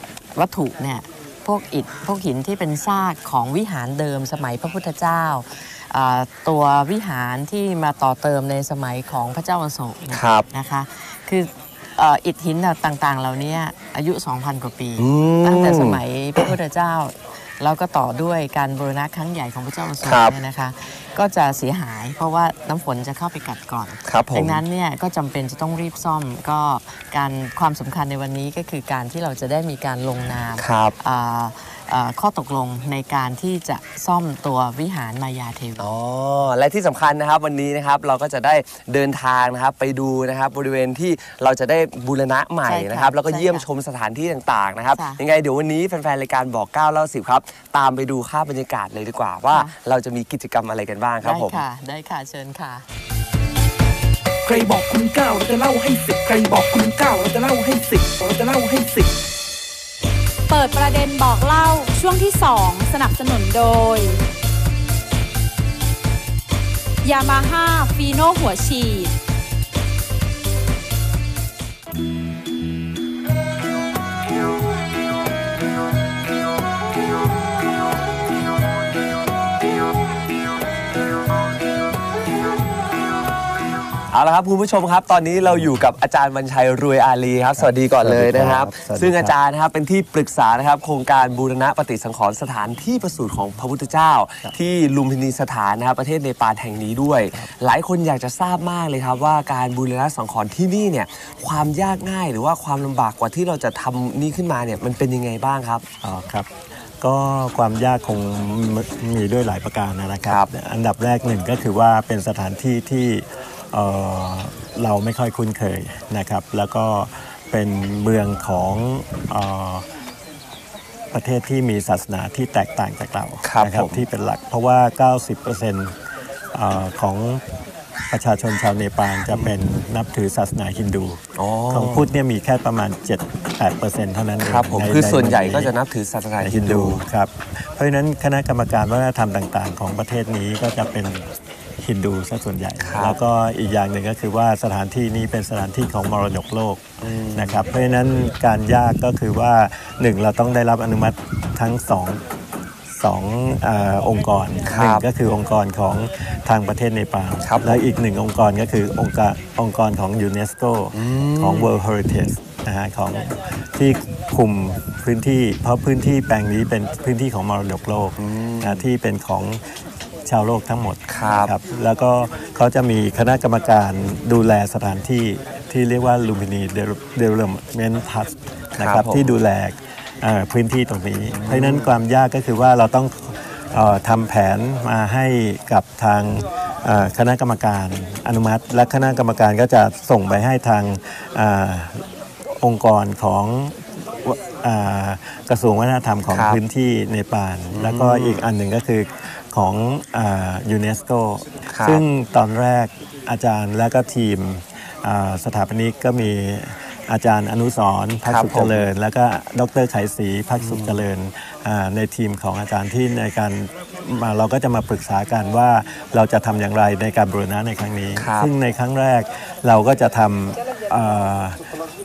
วัตถุเนี่ยพวกอิฐพวกหินที่เป็นซากของวิหารเดิมสมัยพระพุทธเจ้าเอ่อตัววิหารที่มาต่อเติมในสมัยของพระเจ้าอโศกเนี่ยครับ นะคะ คือ เอ่ออิฐหินต่างๆ เหล่านี้อายุ 2,000 กว่าปีอืมตั้งแต่สมัยพระพุทธเจ้า แล้วก็ต่อด้วยการบูรณะครั้งใหญ่ของพระเจ้าอโศกครับเนี่ยนะคะ ก็จะเสียหายเพราะว่าน้ำฝนจะเข้าไปกัดก่อนครับผมดังนั้นเนี่ยก็จำเป็นจะต้องรีบซ่อมก็การความสำคัญในวันนี้ก็คือการที่เราจะได้มีการลงนามครับ อ่าอ่า ข้อตกลงในการที่จะซ่อมตัววิหารมายาเทวี อ๋อ และที่สำคัญนะครับวันนี้นะครับเราก็จะได้เดินทางนะครับไปดูนะครับบริเวณที่เราจะได้บูรณะใหม่ใช่ค่ะนะครับแล้วก็ใช่ค่ะเยี่ยมชมสถานที่ต่างๆนะครับค่ะยังไงเดี๋ยววันนี้แฟนๆรายการบอกเก้าเล่าสิบครับ ตามไปดูภาพบรรยากาศเลยดีกว่าว่า ค่ะ เราจะมีกิจกรรมอะไรกันบ้างครับได้ผม ค่ะ ได้ค่ะ เชิญค่ะ ใครบอกคุณก้าวเราจะเล่าให้สิบใครบอกคุณก้าวเราจะเล่าให้สิบเราจะเล่าให้สิบ เปิดประเด็นบอกเล่าช่วงที่ 2 สนับสนุนโดยยามาฮ่าฟีโนหัวฉีด ละครับคุณผู้ชมครับ ตอนนี้เราอยู่กับอาจารย์บรรชัยรวยอาลีครับ สวัสดีก่อนเลยนะครับ สวัสดีครับ ซึ่งอาจารย์นะครับเป็นที่ปรึกษานะครับ โครงการบูรณะปฏิสังขรณ์สถานที่ประสูติของพระพุทธเจ้า ที่ลุมพินีสถานนะครับประเทศเนปาลแห่งนี้ด้วย หลายคนอยากจะทราบมากเลยครับ ว่าการบูรณะสังขรณ์ที่นี่เนี่ยความยากง่ายหรือว่าความลำบากกว่าที่เราจะทำนี่ขึ้นมาเนี่ยมันเป็นยังไงบ้างครับ อ๋อครับก็ความยากคงมีด้วยหลายประการนะคครัรับบอันดับแรกหนึ่งก็คือว่าเป็นสถานที่ที่ เอ่อเราไม่ค่อยคุ้นเคยนะครับ แล้วก็เป็นเมืองของเออประเทศที่มีศาสนาที่แตกต่างจากเราครับนะผม ที่เป็นหลัก เพราะว่า 90%เอ่อของประชาชนชาวเนปาลจะเป็นนับถือศาสนาฮินดู อ๋อของพุทธเนี่ยมีแค่ประมาณ 7-8%เท่านั้นเองครับผมในคือส่วนใหญ่เมืองก็จะนับถือศาสนาฮิฮินนดูดู ครับ เพราะฉะนั้นคณะกรรมการวัฒนธรรมต่าง ๆ ของประเทศนี้ก็จะเป็น ฮินดูซะส่วนใหญ่ครับแล้วก็อีกอย่างหนึ่งก็คือว่าสถานที่นี้เป็นสถานที่ของมรดกโลกนะครับเพราะฉะนั้นการยากก็คือว่าหนึ่งเราต้องได้รับอนุมัติทั้งสองสองเออองค์กรครับหนึ่งก็คือองค์กรของทางประเทศเนปาลครับและอีกหนึ่งองค์กรก็คือองค์การองค์กรของยูเนสโกของ World Heritage นะฮะของที่คุมพื้นที่ เพราะพื้นที่แปลงนี้เป็นพื้นที่ของมรดกโลกนะที่เป็นของ ชาวโลกทั้งหมดครับแล้วก็เขาจะมีคณะกรรมการดูแลสถานที่ที่เรียกว่า Lumini Development Trust นะคครัรับบผมที่ดูแลเอ่อพื้นที่ตรงนี้ เพราะฉะนั้นความยากก็คือว่าเราต้องเออทำแผนมาให้กับทางเอ่อคณะกรรมการอนุมัติ และคณะกรรมการก็จะส่งไปให้ทางเอ่อองค์กรของเอ่อกระทรวงวัฒนธรรมของครับพื้นที่เนปาลแล้วก็อีกอันหนึ่งก็คือ ของยูเนสโกครับซึ่งตอนแรกอาจารย์และก็ทีมอ่าสถาปนิกก็มีอาจารย์อนุสรณ์พักครับสุขเจริญ แล้วก็ดรไขศรีพักสุขเจริญอ่าในทีมของอาจารย์ที่ในการมาเราก็จะมาปรึกษากันว่าเราจะทำอย่างไรในการบูรณะในครั้งนี้ครับซึ่งในครั้งแรกเราก็จะทำอ่า